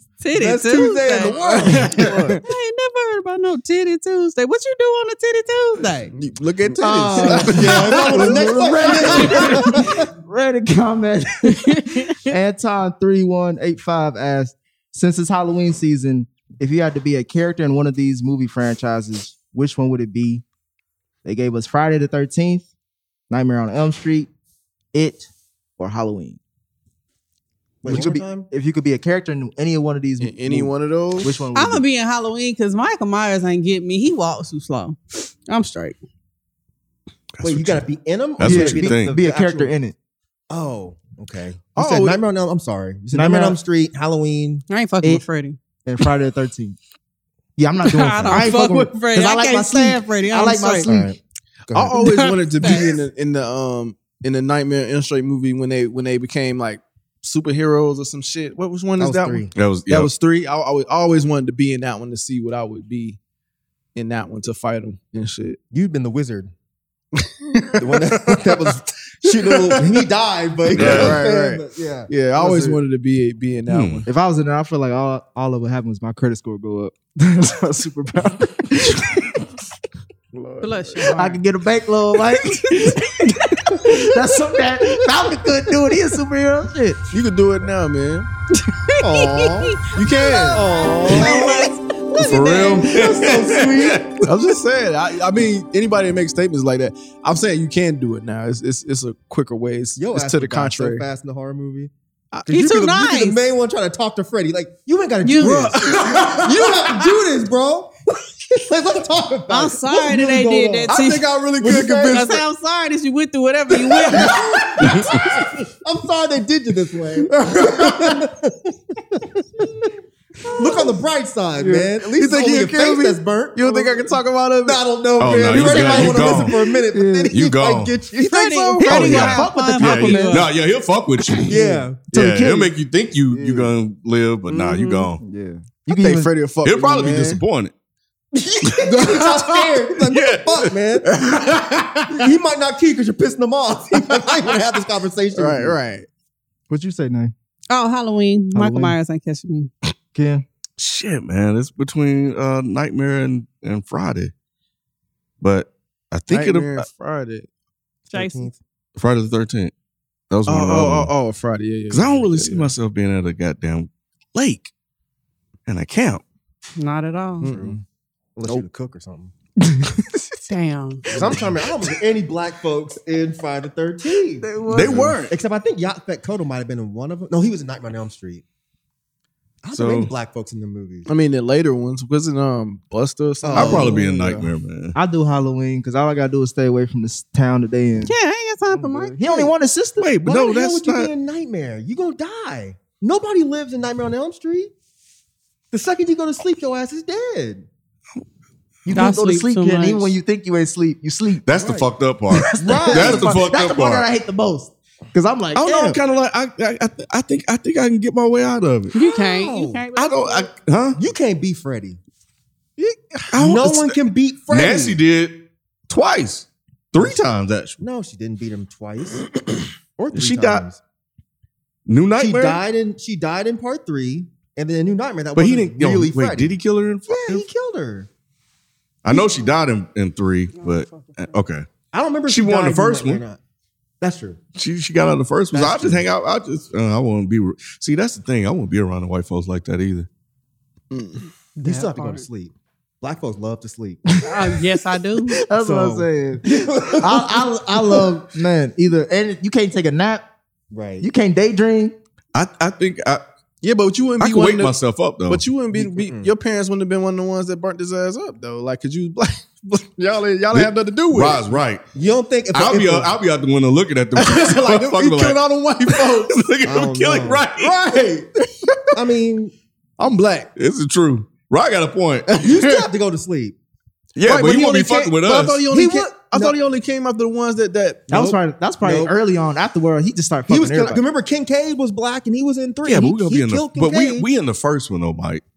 Titty That's Tuesday. Tuesday in the world. I ain't never everybody know Titty Tuesday. What you do on a Titty Tuesday? You Look at titties. Reddit comment. Anton3185 asked, since it's Halloween season, if you had to be a character in one of these movie franchises, which one would it be? They gave us Friday the 13th, Nightmare on Elm Street, It, or Halloween. Wait, Which one would more be- time? if you could be a character in any one of these In any one of those? which one would it I'm gonna be in Halloween because Michael Myers ain't get me. He walks too slow. I'm straight. That's Wait, what you gotta be in them. That's Yeah, what you be- think. be a character in it. Oh, okay. You Oh, said it- Nightmare on Elm. I'm sorry. You said Nightmare Nightmare on on- Elm Street, Halloween. I ain't fucking It- with Freddy. And Friday the 13th. Yeah, I'm not doing I that. don't I ain't fuck fucking- with Freddy. 'cause I, I like my can't stand sleep. Freddy. I I'm like my straight. sleep. Go I Uh-huh. ahead. always wanted to be in the in the um in the Nightmare on Elm Street movie when they when they became like superheroes or some shit. What was one That is was that three. one? That was That was three. I, I always- always wanted to be in that one to see what I would be in that one to fight them and shit. You've been the wizard. the one that, that was shooting a little, he died, but Yeah, right, right. yeah. Yeah, I was always it? wanted to be be in that Hmm. one. If I was in there, I feel like all all that would happen was my credit score go up. That's my superpower. Bless you. I could get a bank loan, like that's something that Falcon could do. It is superhero shit. You could do it now, man. Aw. You can. Oh for real. I'm just saying. I, I mean, anybody that makes statements like that, I'm saying you can do it now. It's it's, it's a quicker way. It's, Yo, it's to the contrary. So fast in the horror movie. He You too be the- you be nice. the main one trying to talk to Freddy. Like, you ain't gotta You- do this. you don't have to do this, bro. like, let's talk about I'm it. sorry What's that really they going did on? that to I think you. I really could I convince say, I'm sorry that you went through whatever you went through. I'm sorry they did you this way. Look on the bright side, man. At least You think it's only he'll your kill face me? that's burnt. You don't think I can talk about it? I don't know, Oh, man. no, you you really gone. might You want to gone. listen for a minute, but then he You might gone. get you. Freddy, Oh, Freddy yeah. gonna fuck with the Yeah, compliment. yeah. Nah, yeah, he'll fuck with you. Yeah. Till he yeah, kill he'll you. make you think you you Yeah. gonna live, but nah, you Mhm. gone. Yeah, you You can think even, Freddie will fuck? He'll with probably you, be man. disappointed. He's all scared. He's like, what Yeah. the fuck, man? he might not keep because you're pissing him off. He might not even have this conversation. with Right, you. right. what you say, Nay? Oh, Halloween. Michael Halloween. Myers ain't catching me. Ken, Shit, man, it's between uh, Nightmare and, and Friday, but I think Nightmare it'll Friday. Jason. Friday the Thirteenth. That was Oh, one of the other oh, ones. oh, oh, Friday. Yeah, yeah. Because I don't really yeah, see yeah. myself being at a goddamn lake. And I can't. Not at all. Mm-mm. Unless you're the cook or something. Damn. Because I'm trying to remember, I don't remember any black folks in Friday the 13th. They weren't. Except I think Yacht Fett Koto might have been in one of them. No, he was in Nightmare on Elm Street. I don't So- know any black folks in the movie. I mean, the later ones wasn't um Buster. Or something? I'd probably be a Yeah. nightmare, man. Oh, I do Halloween because all I gotta do is stay away from this town that they in. Yeah, I ain't got time for Mike. He only want his sister. Wait, but Why no, the hell that's would you not. be in Nightmare? You gonna die. Nobody lives in Nightmare on Elm Street. The second you go to sleep, your ass is dead. You I can't go to sleep sleep, too Ken. much. Even when you think you ain't sleep, you sleep. That's the Right. fucked up part. that's Right. the fucked that's up the part that I part. Oh, hate the most. Because I'm like, Oh. I don't know. damn. I'm kind of like I, I, I, th- I think I think I can get my way out of it. You can't. You No. can't. I don't. I, huh? You can't beat Freddy. I don't- no one can beat Freddy. Nancy did twice, three times actually. No, she didn't beat him twice. or three She died- times. New She nightmare. died in she died in part three, and then a new nightmare that but he wasn't didn't. yo, really wait, Freddy. did he kill her? In, Yeah, in- he killed her. I know she died in, in three, but eh, okay. I don't remember. if She won the died in first Nightmare one. Or not. That's true. She she got out of the first one. So That's I just true. hang out. I just uh, I won't be. See, that's the thing. I won't be around the white folks like that either. You still have to go part. to sleep. Black folks love to sleep. Uh, yes, I do. That's what I'm So- saying. I, I I love man. Either and you can't take a nap. right. You can't daydream. I I think I Yeah, but you wouldn't I be can one. wake of the- myself up though. But you wouldn't be, be Mm-mm. your parents wouldn't have been one of the ones that burnt his ass up though. Like, cause you black, y'all ain't- y'all ain't have nothing to do with. Rod's right. You don't think if I'll if be out, I'll be out the window looking at the like, he motherfucker killed like, all the white folks. look at I him don't killing know. Oh, right. right. I mean, I'm black. This is true. Rod got a point. you still have to go to sleep. Yeah, Right, but he he won't only be fucking came- with but I thought us. he only He came, would- I no. thought he only came after the ones that that. That was probably that's probably Nope. early on after world. He just started fucking He was kill- everybody. remember Kincaid was black and he was in three. Yeah, but He- we gonna he be in the killed but we Kincaid. we in the first one though, Mike.